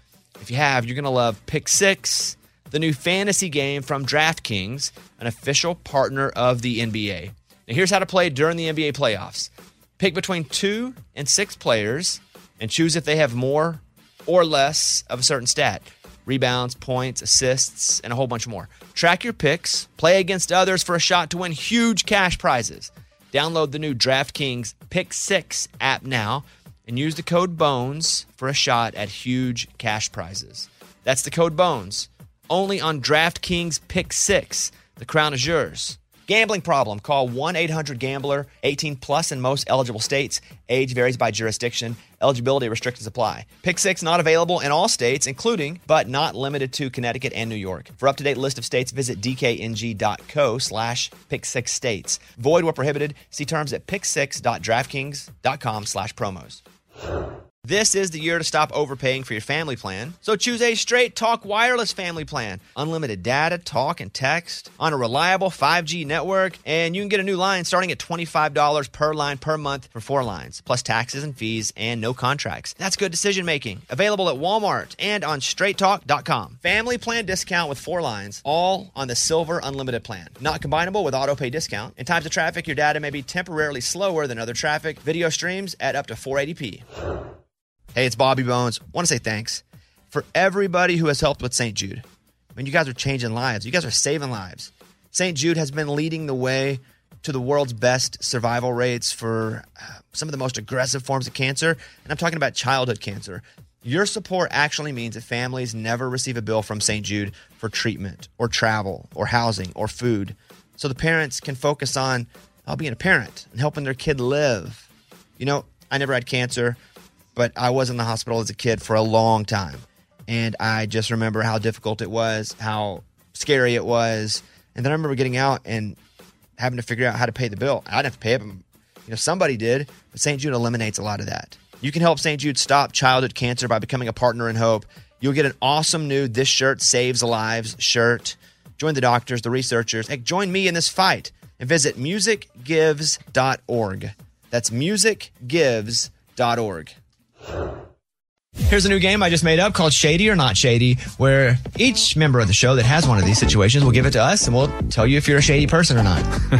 If you have, you're going to love Pick Six, the new fantasy game from DraftKings, an official partner of the NBA. Now, here's how to play during the NBA playoffs pick between two and six players and choose if they have more or less of a certain stat rebounds, points, assists, and a whole bunch more. Track your picks, play against others for a shot to win huge cash prizes. Download the new DraftKings Pick Six app now and use the code BONES for a shot at huge cash prizes. That's the code BONES. Only on DraftKings Pick Six. The crown is yours. Gambling problem? Call 1 800 Gambler, 18 plus in most eligible states. Age varies by jurisdiction. Eligibility restrictions apply. Pick six not available in all states, including but not limited to Connecticut and New York. For up to date list of states, visit dkng.co slash pick six states. Void where prohibited. See terms at picksix.draftkings.com slash promos. This is the year to stop overpaying for your family plan. So choose a straight talk wireless family plan. Unlimited data, talk, and text on a reliable 5G network. And you can get a new line starting at $25 per line per month for four lines, plus taxes and fees and no contracts. That's good decision making. Available at Walmart and on straighttalk.com. Family plan discount with four lines, all on the Silver Unlimited plan. Not combinable with auto pay discount. In times of traffic, your data may be temporarily slower than other traffic. Video streams at up to 480p. Hey, it's Bobby Bones. Want to say thanks for everybody who has helped with St. Jude. I mean, you guys are changing lives. You guys are saving lives. St. Jude has been leading the way to the world's best survival rates for uh, some of the most aggressive forms of cancer, and I'm talking about childhood cancer. Your support actually means that families never receive a bill from St. Jude for treatment or travel or housing or food. So the parents can focus on uh, being a parent and helping their kid live. You know, I never had cancer but I was in the hospital as a kid for a long time. And I just remember how difficult it was, how scary it was. And then I remember getting out and having to figure out how to pay the bill. I didn't have to pay it, but you know, somebody did. But St. Jude eliminates a lot of that. You can help St. Jude stop childhood cancer by becoming a partner in hope. You'll get an awesome new This Shirt Saves Lives shirt. Join the doctors, the researchers. Hey, join me in this fight and visit musicgives.org. That's musicgives.org. Here's a new game I just made up called Shady or Not Shady, where each member of the show that has one of these situations will give it to us and we'll tell you if you're a shady person or not.